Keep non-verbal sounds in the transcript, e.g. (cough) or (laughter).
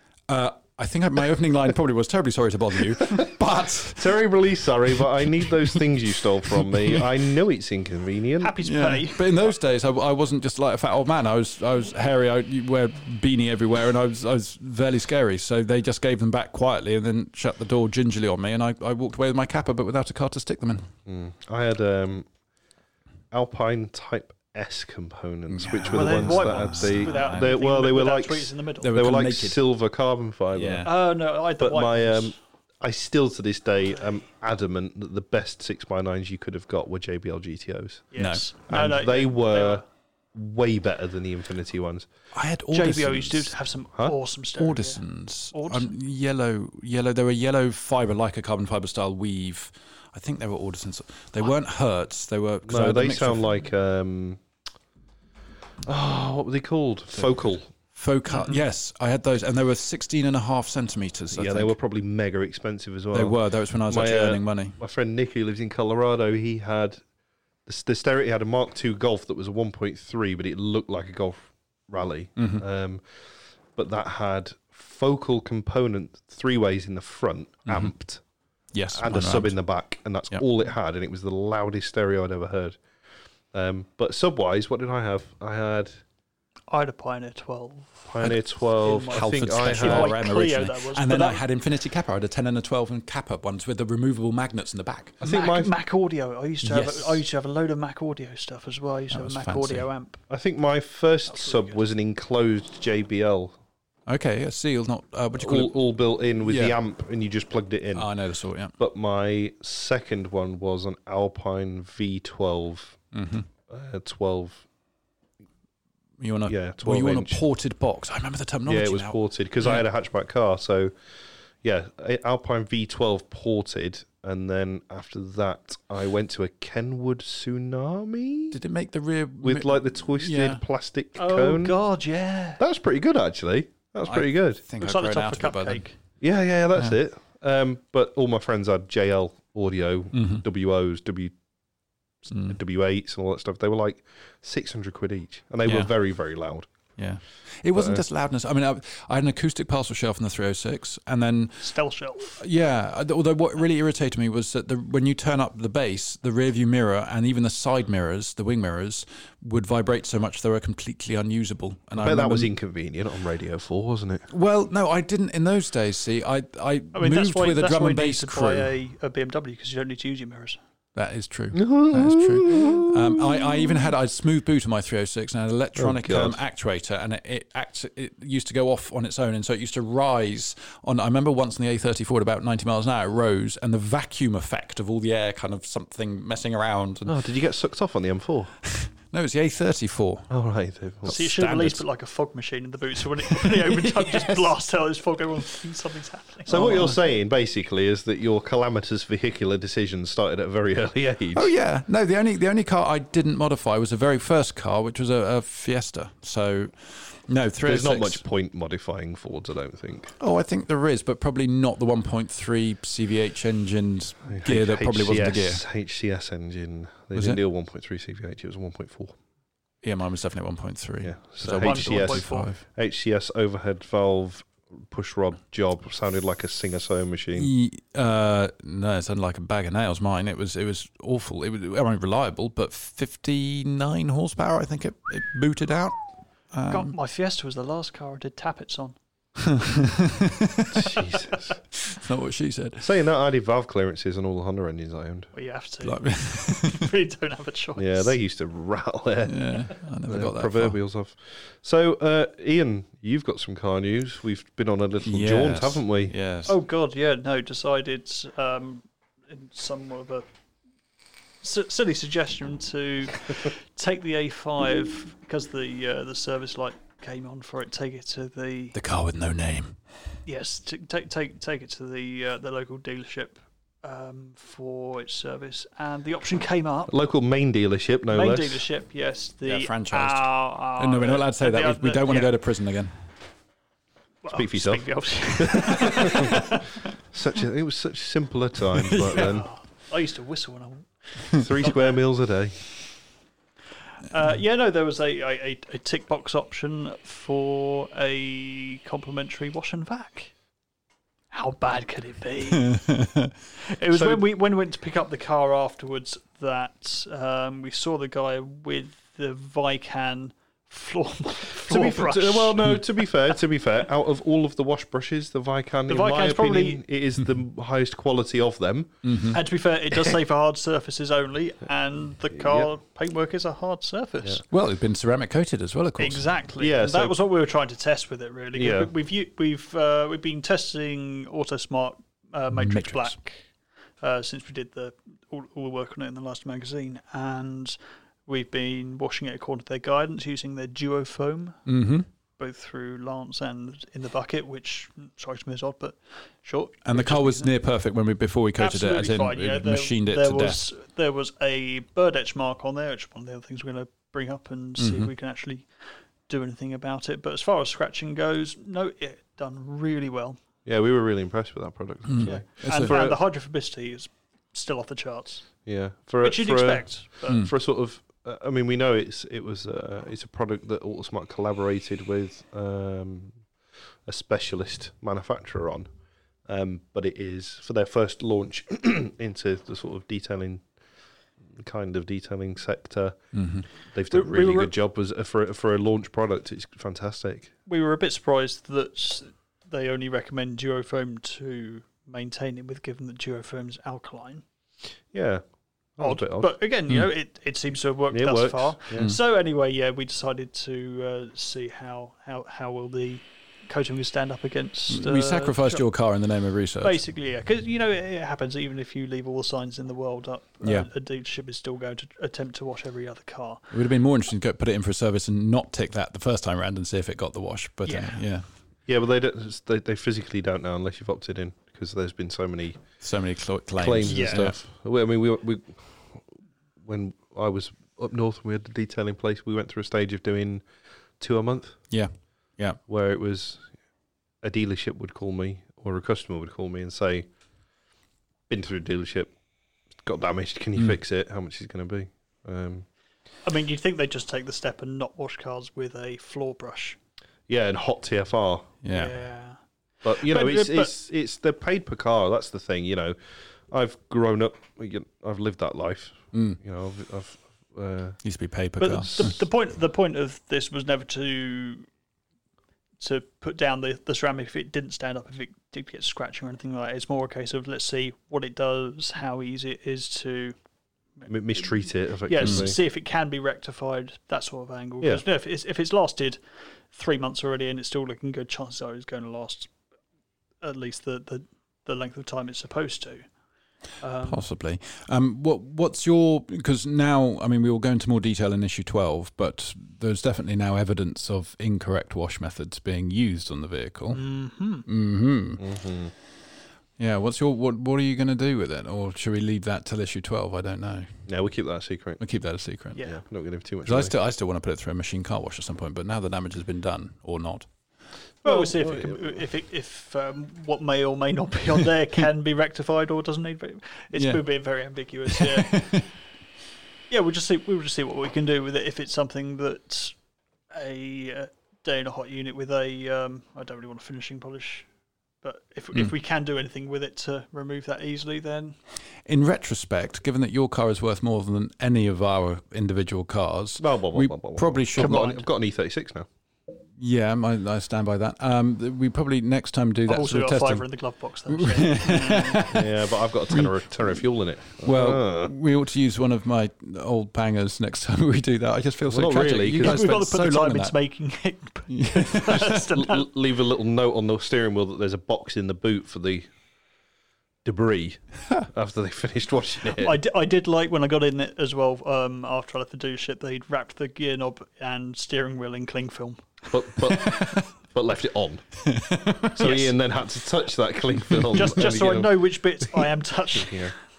Uh, I think I- my opening line probably was terribly sorry to bother you, (laughs) but Terribly sorry, but I need those things you stole from (laughs) me. I know it's inconvenient. Happy to pay. But in those days, I, I wasn't just like a fat old man. I was I was hairy. I you wear beanie everywhere, and I was I was fairly scary. So they just gave them back quietly, and then shut the door gingerly on me, and I, I walked away with my kappa, but without a car to stick them in. I had um, Alpine Type S components, which were Well, the they're ones white that ones had the. without they, anything well, in the- they were without like trees in the middle. They they were were kinda like naked. silver carbon fiber. Yeah. Oh no, I had the But white my, ones. um, I still to this day am adamant that the best six x nines you could have got were JBL GTOs, yes. and they, were way better than the Infinity ones. I had JBO used to have some Huh? awesome stereo. Audisons. Um, Audison. yellow, yellow. They were yellow fiber, like a carbon fiber style weave. I think they were Audisons. They weren't Hertz. They were. 'cause I No, had a they mixture sound of like um, oh, what were they called? Focal. Focal. Yes, I had those, and they were 16 and a half centimeters. I yeah, they think. were probably mega expensive as well. They were. That was when I was My, actually uh, earning money. my friend Nick, who lives in Colorado, he had the, s- the stereo. He had a Mark II Golf that was a 1.3, but it looked like a golf rally. Mm-hmm. Hmm. Um, but that had focal component three ways in the front, amped, Yes, and I a sub know. in the back, and that's Yep. all it had, and it was the loudest stereo I'd ever heard. Um, but sub wise, what did I have? I had I had a Pioneer 12. Pioneer 12. my- I think Halford I Special had. Like RM Clio, Oh, originally. that was, and but then I that- had Infinity Kappa. I had a 10 and a 12 and Kappa ones with the removable magnets in the back. I think Mac, my Mac Audio. I used to Yes. have. A, I used to have a load of Mac Audio stuff as well. I used to That have a was Mac fancy. Audio amp. I think my first That's really sub good. was an enclosed JBL, Okay, a seal, not uh, what do you call all, all built in with the Yeah. amp, and you just plugged it in. it? Oh, I know the sort, yeah. but my second one was an Alpine V12, Mm-hmm. uh, 12. You want a, Yeah, were 12 you on a inch. ported box? I remember the terminology. yeah, it was now. ported because I Yeah. had a hatchback car. So, yeah, a- Alpine V12 ported, and then after that, I went to a Kenwood Tsunami Did it make the rear with like the twisted Yeah. plastic Oh cone. God, yeah. That was pretty good, actually. That was I pretty good. think Looks I've like the grown top of a out of it by then. cupcake. Yeah, yeah, that's it. Um, but all my friends had JL audio, WOs, W, Mm-hmm. Mm. W8s, and all that stuff. They were like 600 quid each, and they were Yeah. very, very loud. Yeah, it wasn't But, uh, just loudness. I mean, I, I had an acoustic parcel shelf in the 306, and then Stealth shelf. Yeah, uh, although what really irritated me was that the, when you turn up the bass, the rear view mirror and even the side mirrors, the wing mirrors, would vibrate so much they were completely unusable. And But I, that remember- was inconvenient on Radio 4, wasn't it? well, no, I didn't in those days. See, I I, I mean, that's moved why. with a that's drum why and you need bass to crew. buy a, a BMW because you don't need to use your mirrors. That is true. That is true. Um, I, I even had I had smooth boot on my 306 and an electronic Oh, God. um, actuator, and it it, act, it used to go off on its own, and so it used to rise on. I remember once in the A34 at about 90 miles an hour, it rose, and the vacuum effect of all the air kind of something messing around. And Oh, did you get sucked off on the M4? No, it's the A34. All right. they've all- So you should have standards. least put like a fog machine in the boot, so when it, when (laughs) it opens up, just blast out this fog. Everyone thinks something's happening. So Oh, what you're saying basically is that your calamitous vehicular decisions started at a very (laughs) early age. Oh yeah, no. The only the only car I didn't modify was the very first car, which was a, a Fiesta. So no, three. There's not much point modifying Fords, I don't think. Oh, I think there is, but probably not the 1.3 CVH engines gear that probably wasn't a gear. HCS HCS engine. They Was didn't it? deal 1.3 CVH. It was 1.4. Yeah, mine E was definitely 1.3. Yeah. So So, E one to HCS, 1.4. HCS overhead valve push rod job sounded like a singer sewing machine. Y- Uh, no, it sounded like a bag of nails. Mine, it was it was awful. It was I mean, reliable, but 59 horsepower. I think it, it booted out. Um, God, my Fiesta was the last car I did tappets on. Jesus. (laughs) Not what she said. Saying that, I did valve clearances on all the Honda engines I owned. Well, you have to. Like, (laughs) you really don't have a choice. Yeah, they used to rattle their, (laughs) yeah, I never their got that. far. proverbials off. So, uh, Ian, you've got some car news. We've been on a little jaunt, Yes. haven't we? Yes. Oh God, yeah, no. Decided um, in somewhat of a s- silly suggestion (laughs) to take the A5 because the uh, the service light came on for it. Take it to the the car with no name. yes, t- take take take it to the uh, the local dealership um, for its service, and the option came up. Local main dealership, no Main less. dealership, yes. The Yeah, franchised. Ah, ah, no, we're not allowed to say the- that. We, we the- don't want yeah. to go to prison again. Well, Speak for yourself. for yourself. (laughs) Such a, it was such (laughs) simpler times back then. I used to whistle when I. Three square meals a day. Uh, yeah, no, there was a, a, a- a tick box option for a complimentary wash and vac. How bad could it (laughs) be? it was So- when we when we went to pick up the car afterwards that um, we saw the guy with the Vican floor, (laughs) To floor be brush. to- well, no. To be fair, (laughs) to be fair, out of all of the wash brushes, the Vican, The in my Vican's opinion, probably- it is (laughs) the highest quality of them. and to be fair, it (laughs) does say for hard surfaces only, and the car paintwork is a hard surface. Well, it's been ceramic coated as well, of course. Exactly. Yeah, And so- that was what we were trying to test with it, really. 'cause Yeah. we- We've u- we've uh, we've been testing AutoSmart uh, Matrix, Matrix. Black uh, since we did the all, all the work on it in the last magazine, and we've been washing it according to their guidance using their Duo foam, Mm-hmm. both through Lance and in the bucket, which strikes me as odd, but sure. And the car was near perfect when we before we coated Absolutely it, as in fine. we Yeah, there, machined it there to death. was, There was a bird etch mark on there, which is one of the other things we're going to bring up and see Mm-hmm. if we can actually do anything about it. But as far as scratching goes, no, it done really well. Yeah, we were really impressed with that product. Hmm. actually. It's and a- and the hydrophobicity is still off the charts, Yeah, for which a, you'd for a- expect. but Hmm. Mm. for a sort of. uh, I mean, we know it's it was uh, it's a product that AutoSmart collaborated with um, a specialist manufacturer on, um, but it is for their first launch (clears throat) into the sort of detailing kind of detailing sector. Mhm. They've We- done a we really were- good job as uh, for a- for a launch product. It's fantastic. we were a bit surprised that they only recommend duofoam to maintain it with, given that duofoam's alkaline. Yeah, That was a Odd, bit odd. but again, Mm. you know, it, it seems to have worked it thus works. far. Yeah. Mm. So anyway, yeah, we decided to uh, see how how how will the coaching will stand up against. we uh, sacrificed Trump. your car in the name of research. Basically, yeah, because you know it, it happens. Even if you leave all the signs in the world up, uh, Yeah. a dealership is still going to attempt to wash every other car. It would have been more interesting to go put it in for a service and not tick that the first time round and see if it got the wash. But yeah, Yeah. yeah. yeah, but they don't they, they physically don't know unless you've opted in because there's been so many so many cl- claims. claims Yeah. and stuff. Well, I mean, we, we when I was up north, we had the detailing place. We went through a stage of doing two a month. Yeah. Yeah. Where it was a dealership would call me or a customer would call me and say, "Been through the dealership, got damaged. Can you Mm. fix it? How much is it going to be?" Um, I mean, you'd think they'd just take the step and not wash cars with a floor brush. yeah, and hot TFR. Yeah. But you know, But- it's, but- it's it's they're paid per car. That's the thing. You know, I've grown up. you know, I've lived that life. Mm. You know, I've, I've uh, Used to be paper But car. the, Hmm. the point the point of this was never to to put down the, the ceramic if it didn't stand up, if it did get scratching or anything like that. It's more a case of let's see what it does, how easy it is to m- mistreat it. yes, Effectively. see if it can be rectified, that sort of angle. Yeah. 'Cause, you know, if, it's, if it's lasted three months already and it's still looking good, chances are it's going to last at least the, the, the length of time it's supposed to. Um, (laughs) Possibly. Um, what What's your? Because now, I mean, we will go into more detail in issue twelve, but there's definitely now evidence of incorrect wash methods being used on the vehicle. mhm. hmm Mm-hmm. Yeah. What's your? What What are you going to do with it? Or should we leave that till issue twelve? I don't know. Yeah, we keep that a secret. We'll keep that a secret. Yeah. Yeah, not going to give too much. 'Cause I away. still, I still want to put it through a machine car wash at some point, but now the damage has been done or not. Well, Oh, Well, we'll see if it well, can, if it, if um, what may or may not be on there (laughs) can be rectified or doesn't need. re- It's (laughs) Yeah. been being very ambiguous. (laughs) Yeah. yeah, we'll just see. We'll just see what we can do with it. If it's something that a uh, day in a hot unit with a um, I don't really want a finishing polish, but if Mm. if we can do anything with it to remove that easily, then In retrospect, given that your car is worth more than any of our individual cars, Well, well, well, we well, well, well. probably should. I've got, an, I've got an E36 (laughs) now. Yeah, I, I stand by that. Um, th- we probably next time do I've that also sort of got a testing. fiver in the glove box. Though, so. Mm. yeah, but I've got a tenner, of- tenner of fuel in it. Well, Ah. we ought to use one of my old bangers next time (laughs) we do that. I just feel so Well, not tragic. really, (laughs) you 'cause (laughs) guys We've got spent to put the so long time on into that. making it. (laughs) (laughs) Ah. L- leave a little note on the steering wheel that there's a box in the boot for the (laughs) debris after they finished washing it. I, di- I did like when I got in it as well. Um, after I left the dealership, they'd wrapped the gear knob and steering wheel in cling film. but (laughs) but but left it on. So Yes. Ian then had to touch that cling (laughs) film. Just at the just so I beginning. know which bits I am touching. Yeah.